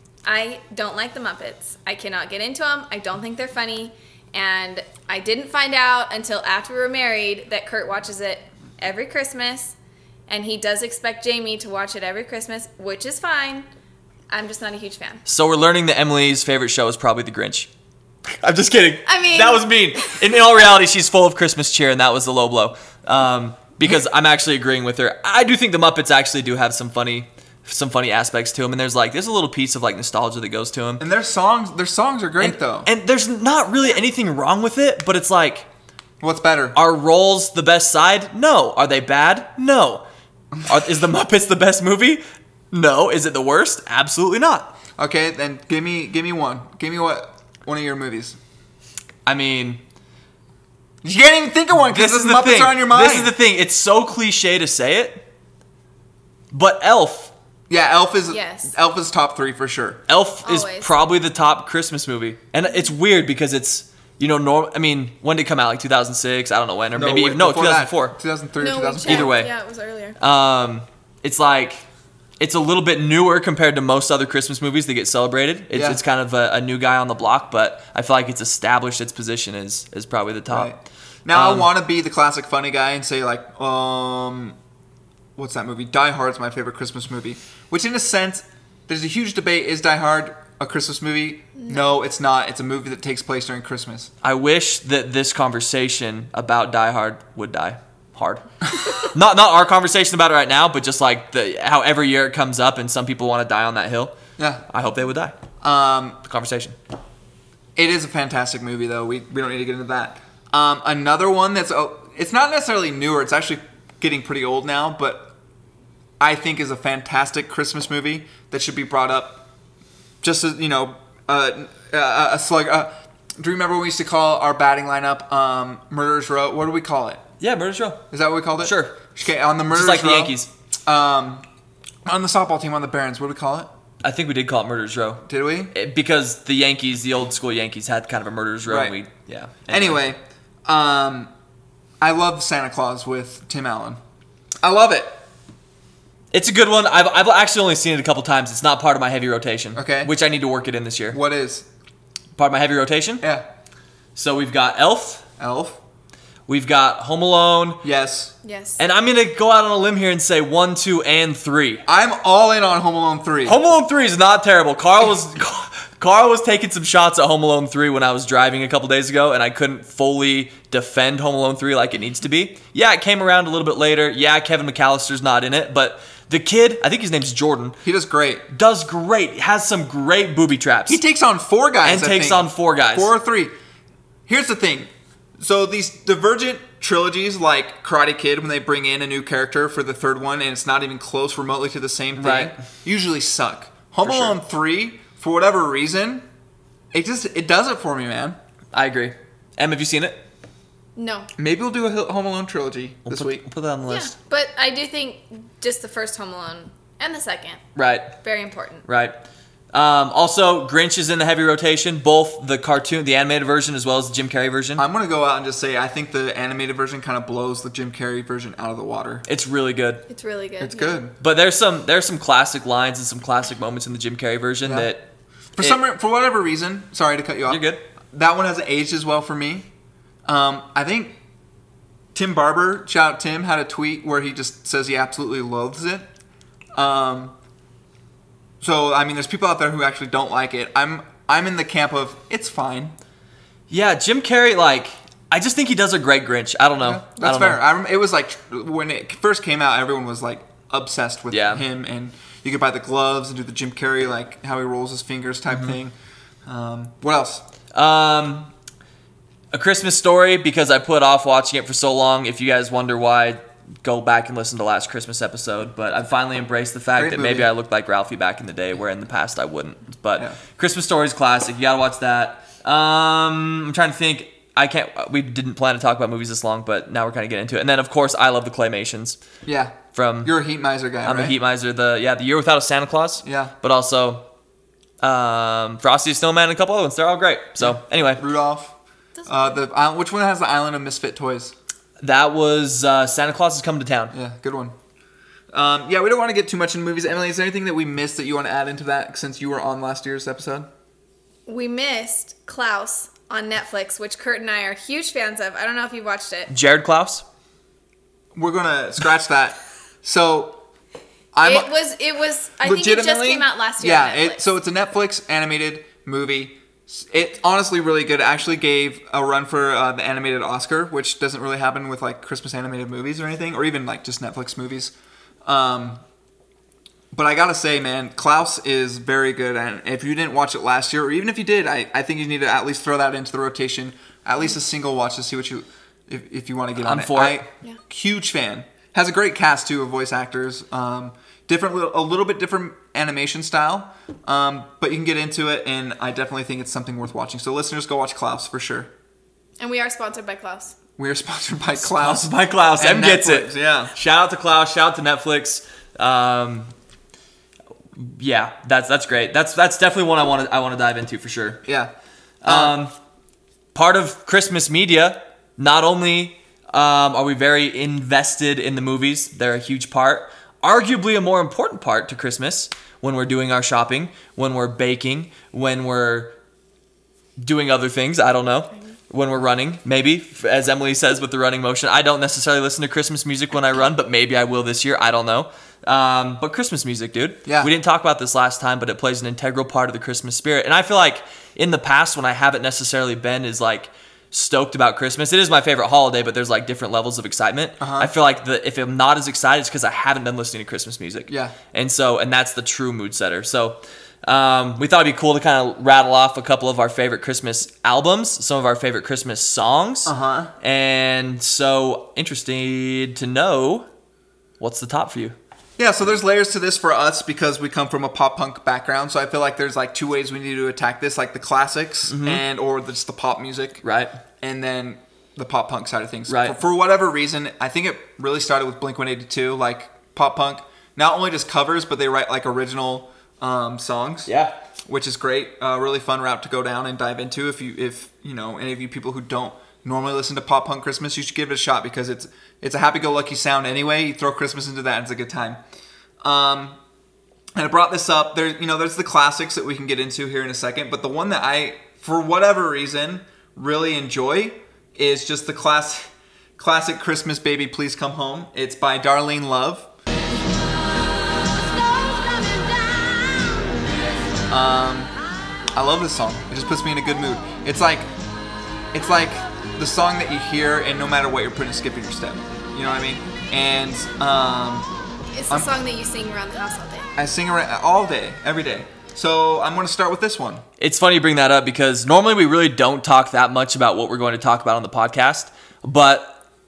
I don't like the Muppets. I cannot get into them. I don't think they're funny. And I didn't find out until after we were married that Kurt watches it every Christmas. And he does expect Jamie to watch it every Christmas, which is fine. I'm just not a huge fan. So we're learning that Emily's favorite show is probably The Grinch. I'm just kidding. I mean- that was mean. In, in all reality, she's full of Christmas cheer, and that was the low blow. Um, because I'm actually agreeing with her. I do think the Muppets actually do have some funny, some funny aspects to them, and there's like there's a little piece of like nostalgia that goes to them. And their songs, their songs are great and, though. and there's not really anything wrong with it, but it's like, What's better? are roles the best side? No. Are they bad? No. Are, is the Muppets the best movie? No. Is it the worst? Absolutely not. okay, then give me give me one. Give me what one of your movies. I mean, You can't even think of one because this the is the Muppets thing. are on your mind. This is the thing. It's so cliche to say it, but Elf, Yeah, Elf is Yes. Elf is top three for sure. Elf Always. is probably the top Christmas movie, and it's weird because it's you know norm. I mean, when did it come out? Like 2006? I don't know when, or maybe wait, even no before that, 2004. 2003 or we 2004. checked. Either way. Yeah, it was earlier. Um, it's like it's a little bit newer compared to most other Christmas movies that get celebrated. It's, Yeah. it's kind of a, a new guy on the block, but I feel like it's established its position as is probably the top. Right. Now Um, I want to be the classic funny guy and say like, um, what's that movie? Die Hard's my favorite Christmas movie. Which in a sense, there's a huge debate: is Die Hard a Christmas movie? No, it's not. It's a movie that takes place during Christmas. I wish that this conversation about Die Hard would die hard. not not our conversation about it right now, but just like the how every year it comes up and some people want to die on that hill. Yeah. I hope they would die. Um, The conversation. It is a fantastic movie, though. We, we don't need to get into that. Um, another one that's oh, it's not necessarily newer. It's actually getting pretty old now, but I think is a fantastic Christmas movie that should be brought up. Just as you know, uh, uh, a slug. Uh, do you remember when we used to call our batting lineup um, "Murderers Row"? What do we call it? Yeah, Murder's Row. Is that what we called it? Sure. Okay, on the Murderers Just like the Row, Yankees. Um, on the softball team, on the Barons. What do we call it? I think we did call it Murder's Row. Did we? It- Eh, because the Yankees, the old school Yankees, had kind of a murderer's row. And Right. we, yeah. Anyway, um, I love Santa Claus with Tim Allen. I love it. it's a good one. I've, I've actually only seen it a couple times. It's not part of my heavy rotation. Okay. Which I need to work it in this year. What is? Part of my heavy rotation. Yeah. So we've got Elf, Elf. we've got Home Alone, Yes. yes. and I'm gonna go out on a limb here and say one, two, and three. I'm all in on Home Alone 3. Home Alone three is not terrible. Carl was Carl was taking some shots at Home Alone 3 when I was driving a couple days ago, and I couldn't fully defend Home Alone 3 like it needs to be. Yeah, it came around a little bit later. Yeah, Kevin McAllister's not in it, but the kid, I think his name's Jordan, He does great. does great. Has some great booby traps. He takes on four guys And I takes think. on four guys. four or three. Here's the thing. So these divergent trilogies, like Karate Kid, when they bring in a new character for the third one, and it's not even close remotely to the same thing, Right. usually suck. Home sure. Alone three, for whatever reason, it just it does it for me, man. I agree. Em, have you seen it? No. Maybe we'll do a Hi- Home Alone trilogy We'll this put, week. we'll put that on the Yeah, list. but I do think just the first Home Alone and the second Right, very important. right. Um, also, Grinch is in the heavy rotation, both the cartoon, the animated version, as well as the Jim Carrey version. I'm gonna go out and just say I think the animated version kind of blows the Jim Carrey version out of the water. it's really good. It's really good. It's yeah. good. But there's some there's some classic lines and some classic moments in the Jim Carrey version Yeah. that For It- some re- for whatever reason, sorry to cut you off. You're good. That one hasn't aged as well for me. Um, I think Tim Barber, shout out Tim, had a tweet where he just says he absolutely loathes it. Um, so I mean, there's people out there who actually don't like it. I'm I'm in the camp of it's fine. yeah, Jim Carrey like I just think he does a great Grinch. I don't know. I That's don't fair. Know. I rem- it was like when it first came out, everyone was like obsessed with Yeah. him, and you could buy the gloves and do the Jim Carrey like how he rolls his fingers type Mm-hmm. thing. Um, what else? Um, a Christmas Story because I put off watching it for so long. If you guys wonder why, go back and listen to last Christmas episode. But I finally embraced the fact Great that movie. maybe I looked like Ralphie back in the day, where in the past I wouldn't. But Yeah. Christmas Story is classic. You gotta watch that. Um, I'm trying to think. I can't. We didn't plan to talk about movies this long, but now we're kind of getting into it. And then, of course, I love the claymations. Yeah. From You're a heat miser guy, I'm right? a heat miser. The yeah, the year without a Santa Claus. Yeah. But also, um, Frosty the Snowman and a couple other ones. They're all great. So anyway, Rudolph. Doesn't Uh, the island, which one has the island of misfit toys? that was uh, Santa Claus is coming to town. Yeah, good one. Um, yeah, we don't want to get too much in movies. Emily, is there anything that we missed that you want to add into that since you were on last year's episode? We missed Klaus on Netflix, which Kurt and I are huge fans of. I don't know if you've watched it. Jared Klaus. We're gonna scratch that. So, I'm it was it was I think it just legitimately came out last year. Yeah, on Netflix. It, so it's a Netflix animated movie. S- It's honestly really good. It actually gave a run for uh, the animated Oscar, which doesn't really happen with like Christmas animated movies or anything, or even like just Netflix movies. Um, but I gotta say, man, Klaus is very good. And if you didn't watch it last year, or even if you did, I, I think you need to at least throw that into the rotation, at least a single watch to see what you if, if you want to get on I'm for I- it. Yeah. Huge fan. Has a great cast too of voice actors. Um, different, little- a little bit different animation style, um, but you can get into it, and I definitely think it's something worth watching. So listeners, go watch Klaus for sure. and we are sponsored by Klaus. We are sponsored by Klaus. by Klaus. M and gets Netflix, it. Yeah. Shout out to Klaus. Shout out to Netflix. Um, yeah, that's that's great. That's that's definitely one I want to I want to dive into for sure. Yeah. Um, part of Christmas media, not only um, are we very invested in the movies, they're a huge part, arguably a more important part to Christmas when we're doing our shopping, when we're baking, when we're doing other things, I don't know. When we're running, maybe, f- as Emily says with the running motion. I don't necessarily listen to Christmas music when I run, but maybe I will this year. I don't know. Um, but Christmas music, dude. Yeah. We didn't talk about this last time, but it plays an integral part of the Christmas spirit. And I feel like in the past, when I haven't necessarily been as like stoked about Christmas, it is my favorite holiday, but there's like different levels of excitement. Uh-huh. I feel like the, if I'm not as excited, it's because I haven't been listening to Christmas music. Yeah. And so, and that's the true mood setter. So, um, we thought it'd be cool to kind of rattle off a couple of our favorite Christmas albums, some of our favorite Christmas songs. Uh-huh. And so, interested to know what's the top for you? Yeah, so there's layers to this for us because we come from a pop punk background. So I feel like there's like two ways we need to attack this, like the classics and or just the pop music, Right. And then the pop punk side of things, Right. For, for whatever reason, I think it really started with Blink 182, like pop punk. Not only just covers, but they write like original um, songs Yeah. which is great. Uh, really fun route to go down and dive into. If you if you know any of you people who don't normally listen to pop punk Christmas, you should give it a shot because it's it's a happy go lucky sound anyway. You throw Christmas into that, it's a good time. Um, and I brought this up. There, you know, there's the classics that we can get into here in a second, but the one that I, for whatever reason, really enjoy is just the class, classic Christmas "Baby Please Come Home." It's by Darlene Love. Um, I love this song. It just puts me in a good mood. It's like, it's like the song that you hear, and no matter what you're putting, a skip in your step. You know what I mean? And um, It's the I'm- song that you sing around the house all day. I sing around all day, every day. So I'm gonna start with this one. It's funny you bring that up because normally we really don't talk that much about what we're going to talk about on the podcast, but